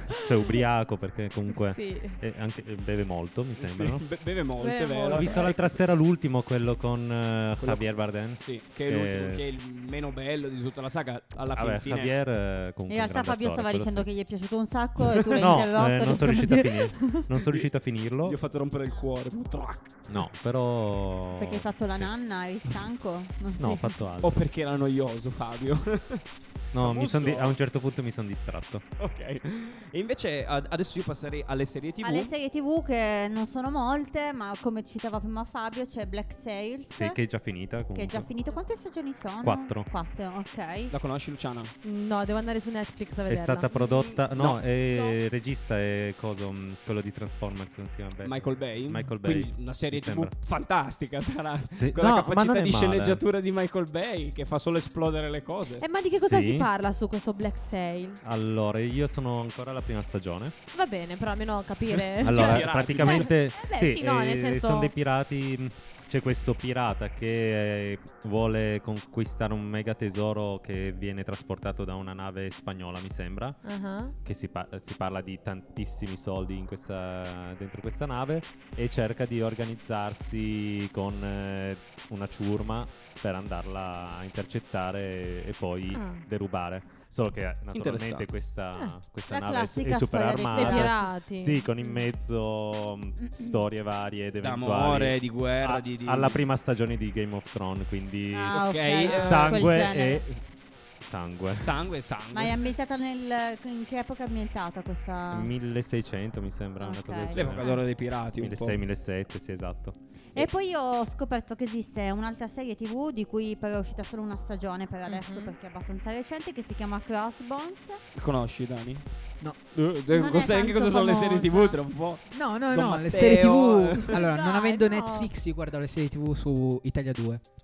cioè, ubriaco perché comunque Sì. eh, anche- eh, beve molto, mi Sì, sembra. no? be- beve molto, Beve è vero. molto. Ho visto l'altra sera l'ultimo, quello con eh, Quello- Javier Bardem. Sì, che è Eh, l'ultimo, che è il meno bello di tutta la saga. Alla fin Vabbè, fine. Javier eh, comunque In realtà Fabio stava dicendo che gli è piaciuto un sacco e tu l'hai No, interrotto. eh, non sono riuscito a giustamente, finire. Non sono riuscito a finirlo. Gli ho fatto rompere il cuore. Trac. No, però Perché hai fatto la Sì. nanna, eri stanco? Non No, ho so. fatto altro. O perché era noioso, Fabio. No, mi son di- Musso. a un certo punto mi sono distratto. ok. E invece ad- adesso io passerei alle serie TV. Alle serie tv che non sono molte, ma come citava prima Fabio c'è Black Sales. Sì, che è già finita. Comunque. che è già finito. Quante stagioni sono? Quattro. Quattro, ok. La conosci, Luciana? No, devo andare su Netflix a È vederla. stata prodotta. No, No. è regista è coso, mh, quello di Transformers. Come si chiama? Beh, Michael Bay. Michael Bay. Quindi una serie mi TV sembra. fantastica sarà. Sì. Con No, la ma capacità non è di male. sceneggiatura di Michael Bay che fa solo esplodere le cose. Cioè, Eh, ma di che cosa Sì. si parla su questo Black Sale? Allora, io sono ancora alla prima stagione. Va bene, però almeno capire. Allora, pirati. praticamente Eh, beh, sì, sì, no, nel eh, senso- sono dei pirati. mh, C'è questo pirata che eh, vuole conquistare un mega tesoro che viene trasportato da una nave spagnola, mi sembra. Ah, Che si, par- si parla di tantissimi soldi in questa- dentro questa nave e cerca di organizzarsi con eh, una ciurma per andarla a intercettare e poi Ah. derubare. Solo che eh, naturalmente Interessante. questa, Ah. questa Eh, La nave è su- è classica super storia dei Mm, Le Ah, armata. pirati. Sì, con in mezzo mh, storie varie ed eventuali. D'amore, di guerra, A- di, di- Alla prima stagione di Game of Thrones, quindi Ah, ok, eh, ok. sangue quel genere. e sangue. sangue e sangue. Ma è ambientata nel. In che epoca è ambientata questa? 1600 mi sembra una Ok. cosa del L'epoca genere. d'oro dei pirati. un po'. 1600-1700, sì, esatto. E poi io ho scoperto che esiste un'altra serie tv di cui però è uscita solo una stagione per adesso Mhm. perché è abbastanza recente che si chiama Crossbones. Conosci, Dani? No. Eh, Non è Sai tanto anche cosa sono le serie famosa. TV? Tra un po'. No, no, Don no, Matteo. le eh. serie TV. Allora, Dai, non avendo no. Netflix, io guardo le serie TV su Italia 2.